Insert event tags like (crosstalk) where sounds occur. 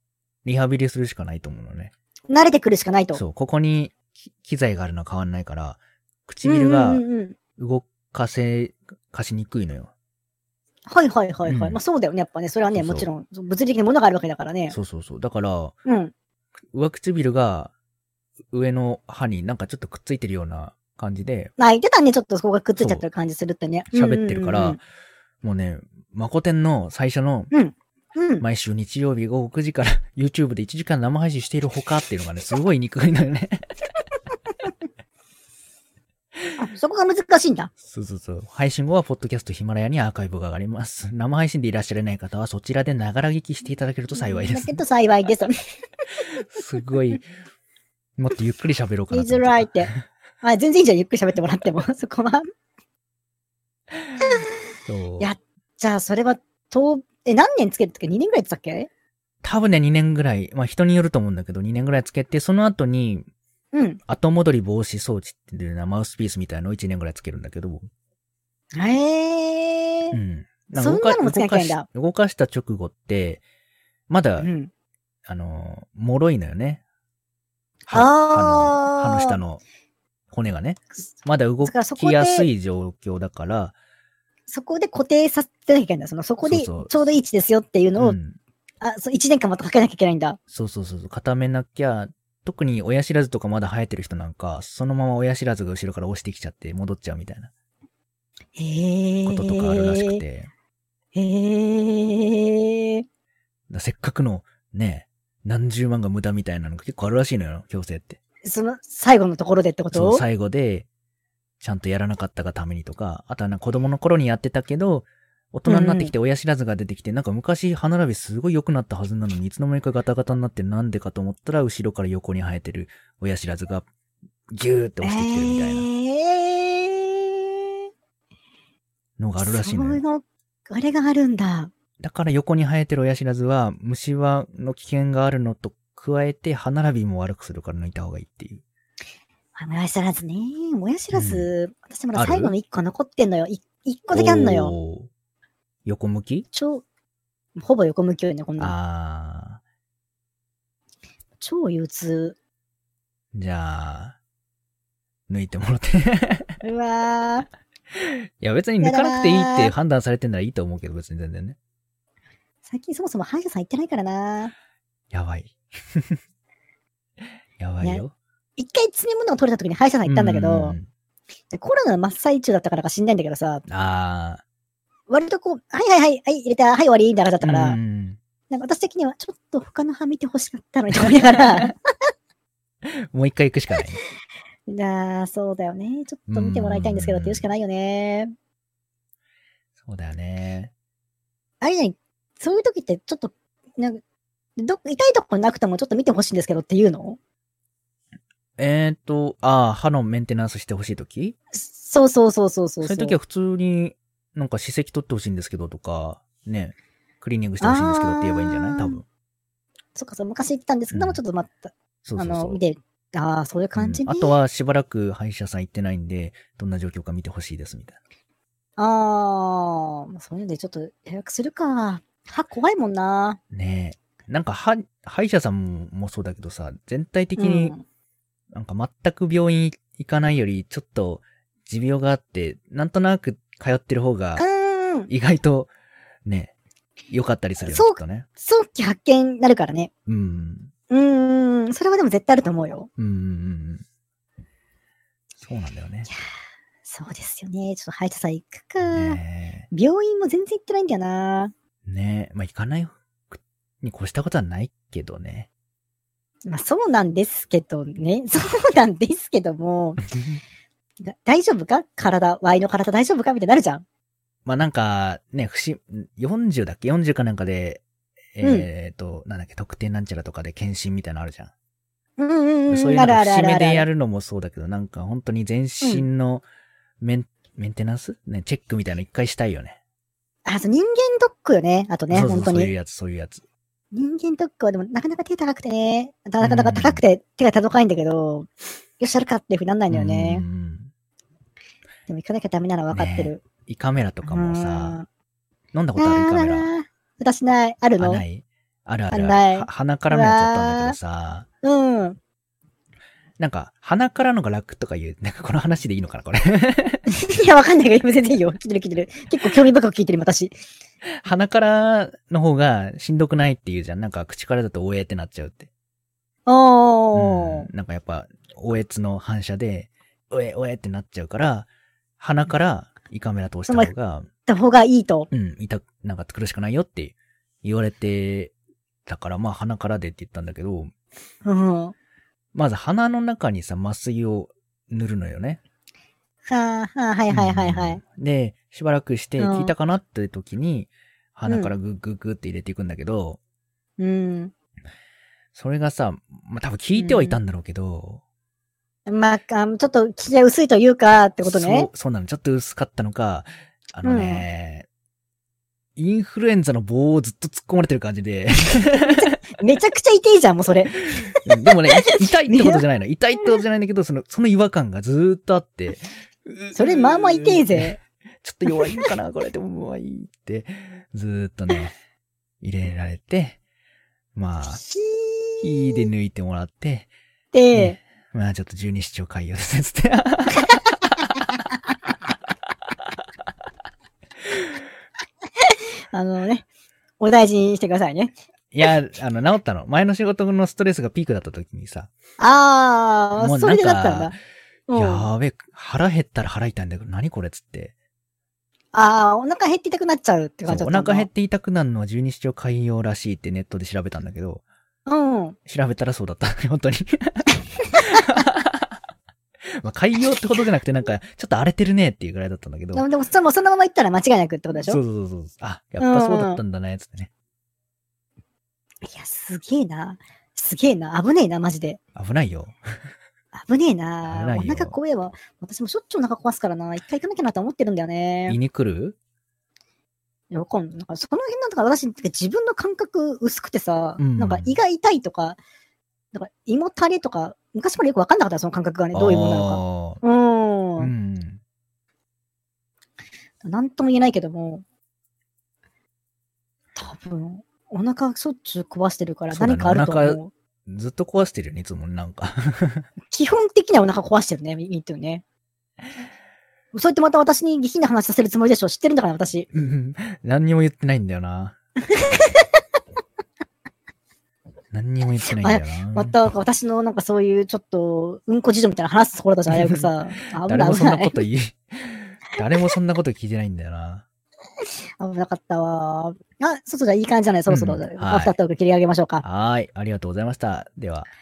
リハビリするしかないと思うのね。慣れてくるしかないと。そう、ここにき機材があるのは変わんないから、うんうん唇がうんうん動かせ、かしにくいのよ。はいはいはいはい。うんまあそうだよね。やっぱね、それはね、そうそうもちろん、そう物理的なものがあるわけだからね。そうそうそう。だから、うん。上唇が上の歯になんかちょっとくっついてるような感じで泣いてたね、ちょっとそこがくっついちゃってる感じするってね。喋ってるから、うんもうね、マコテンの最初のうんうんうん。うん毎週日曜日午後9時から (laughs) YouTube で1時間生配信しているほかっていうのがね、すごい憎いのよね。あそこが難しいんだ。そうそうそう。配信後はポッドキャストヒマラヤにアーカイブが上がります。生配信でいらっしゃれない方はそちらでながら聞きしていただけると幸いでだす (laughs) け。ど幸いです。すごい、もっとゆっくり喋ろうか言ないづと思っちゃった。らいって。あ全然いいじゃん。ゆっくり喋ってもらって (laughs) も。そこは。そういやじゃあ、それは、と、え、何年つけるとか ?2 年ぐらいって言ってたっけ多分ね、2年ぐらい、まあ人によると思うんだけど、2年ぐらいつけて、その後に、うん。後戻り防止装置っていうな、マウスピースみたいのを1年ぐらいつけるんだけど、へえう。ん。かそんなのもつけなきゃいけないんだ動かし動かした直後って、まだ、うん。あの、脆いのよね。歯あー歯の、歯の下の骨がね。まだ動だからそこきでやすい状況だから、そこで固定させてなきゃいけないんだ。その、そこでそうちそょううどいい位置ですよっていうのを、うんあ、そう、1年間またかけなきゃいけないんだ。そうそうそうそう、固めなきゃ、特に親知らずとかまだ生えてる人なんか、そのまま親知らずが後ろから押してきちゃって戻っちゃうみたいなへえ。こととかあるらしくて。へえ。だせっかくのね、何十万が無駄みたいなのが結構あるらしいのよ、強制って。その最後のところでってこそとう、最後で、ちゃんとやらなかったがためにとか、あとはなんか子供の頃にやってたけど、大人になってきて親知らずが出てきて、なんか昔歯並びすごい良くなったはずなのに、いつの間にかガタガタになってなんでかと思ったら、後ろから横に生えてる親知らずが、ギューって押してきてるみたいなえーのがあるらしいのそうよいう。の、あれがあるんだ。だから横に生えてる親知らずは、虫歯の危険があるのと加えて、歯並びも悪くするから抜いた方がいいっていう。あもやしらずね。もやしらず、私まだある最後の1個残ってんのよ。1, 個だけあんのよ。おー。横向き超、ほぼ横向きよね、こんなの。あ超憂鬱。ー。じゃあ、抜いて (laughs) もらって。うわー。いや、別に抜かなくていいって判断されてんならいいと思うけど、別に全然ね。最近そもそも歯医者さん行ってないからな。やばい。 (laughs) やばいよ。一回詰め物を取れた時に歯医者さん行ったんだけうど、んでコロナの真っ最中だったからか死んないんだけどさ、ああ。割とこう、はいはいはい、はい、入れた、はい終わり、みたいな感じだったから、うんなんか私的には、ちょっと他の歯見てほしかったのにと思いながら、 (laughs) もう一回行くしかない。なあ、そうだよね。ちょっと見てもらいたいんですけどって言うしかないよね。そうだよね。あれね、そういう時ってちょっと、なんか、どっ痛いとこなくてもちょっと見てほしいんですけどっていうのえーっと、ああ、歯のメンテナンスしてほしいときそうそうそうそうそうう。そういうときは普通に、なんか歯石取ってほしいんですけどとか、ね、クリーニングしてほしいんですけどって言えばいいんじゃない多分。そっかそう、昔行ったんですけどうも、んちょっと待った、そうそあうその、う。見て、ああ、そういう感じうんね。あとはしばらく歯医者さん行ってないんで、どんな状況か見てほしいですみたいああ、まあそういうのでちょっと予約するか。歯怖いもんな。な。ねえ。なんか歯、歯医者さんももそうだけどさ、全体的うにんなんか全く病院行かないより、ちょっと持病があって、なんとなく通ってる方がう、ーん。意外と、ね、良かったりするよね、そきうっとね。早期発見になるからね。うん。うーん。それはでも絶対あると思うよ。うんうんうん。そうなんだよね。そうですよね。ちょっと歯医者さん行くか。ね病院も全然行ってないんだよな。え。ねえ。まあ、行かないに越したことはないけどね。まあそうなんですけどね。 (laughs) そうなんですけども。だ大丈夫か体、ワイの体大丈夫かみたいになるじゃん。まあ、なんか、ね、不思40だっけ ?40 かなんかで、えっ、と、なんだっけ、特定なんちゃらとかで検診みたいなのあるじゃん。うんうんうん。そういうのが節目でやる。るのもそうだけど、なんか本当に全身のメン、メンテナンスね、チェックみたいなの一回したいよね。あ、そう、人間ドックよね。あとね、そうそう本当そういうに。やつ、そういうやつ。人間ドックはでもなかなか手高くてね。なかなか高くて手が届かないんだけど、よし、やるかっていうふうになんないんだよねう。んでも行かなきゃダメなのは分かってる。胃カメラとかもさ、飲んだうこん、とある胃あカーメラ。なー私ない。あるあ、のないあるあるあないは鼻からのやつだったんだけどさ、うん。 (laughs) なんか、鼻からのが楽とか言う、なんかこの話でいいのかな、これ。いや、わかんないけど、今全然いいよ。聞いてる聞いてる。結構興味深く聞いてる、今私。鼻からの方がしんどくないっていうじゃん。なんか口からだとおえってなっちゃうって。おー。うんなんかやっぱ、おえつの反射で、おえおえってなっちゃうから、鼻から胃カメラ通した方が、た方がいいと。うん、痛く、なんか苦しくないよって言われてたから、まあ鼻からでって言ったんだけど、うん。はまず鼻の中にさ、麻酔を塗るのよね。あ、はあ、はいはいはいはい。うん。で、しばらくしてうん聞いたかなって時に、鼻からグッグッグッって入れていくんだけど、うん。それがさ、まあ多分聞いてはいたんだろうけど、まあ、あのちょっと聞きが薄いというか、ってことね。そう、そうなの。ちょっと薄かったのか、あのね、インフルエンザの棒をずっと突っ込まれてる感 (laughs) じで、めちゃくちゃ痛いじゃん、もうそれ。うんでもね、い痛いってことじゃないの。痛いってことじゃないんだけど、その、その違和感がずーっとあって、 (laughs) それ、まあまあ痛いぜ。 (laughs) ちょっと弱いのかな、これでも弱いって、ずーっとね、入れられて、まあ、ひいいで抜いてもらって、ーってね、まあちょっと十二指腸潰瘍ですね、つって。あのね、お大事にしてくださいね。いや、あの、治ったの。前の仕事のストレスがピークだった時にさ、あもうあ、なそんかれでだったんだ。うん、あやーべ、腹減ったら腹痛いんだけど、何これっつって。あー、お腹減って痛くなっちゃうってそ感じうだっおたんだ。腹減って痛くなるのは十二指腸潰瘍らしいってネットで調べたんだけど、うん。調べたらそうだった。 (laughs) 本当に。まあ、潰瘍ってことじゃなくて、なんか、ちょっと荒れてるねっていうぐらいだったんだけど。でも、でもそもうそのまま行ったら間違いなくってことでしょそうそうそうそう。あ、やっぱそうだったんだね、つってね。いや、すげえな。すげえな。危ねえな、マジで。危ないよ。危ねえ危な。ないおよ腹怖えわ。私もしょっちゅうお腹壊すからな。一回行かなきゃなと思ってるんだよ胃ね。に来るいやわかんないなんかその辺なんだから私、自分の感覚薄くてさ、うんなんか胃が痛いとか、なんか胃もたれとか、昔からよくわかんなかった、その感覚がね。どういうものなのか。のううーん。ん。なんとも言えないけども、多分、お腹しょっちゅう壊してるからそうだ何ねかあるとお思う。ずっと壊してるよね、いつもねなんか。基本的にはお腹壊してるね、ミートゥーね。そうやってまた私に下品な話させるつもりでしょ知ってるんだから、私。(laughs) (laughs) うん何にも言ってないんだよな。何にも言ってないんだよまな。た、私のなんかそういうちょっと、うんこ事情みたいな話すところだじゃん、危うく (laughs) さ。危誰ないも危そんなないこ。と言い、 (laughs) 誰もそんなこと聞いてないんだよな。危なかったわ。あ、そうそうじゃあいい感じじゃないそろそろ、うんはいアフタートーク切り上げましょうか。はーい。ありがとうございました。では、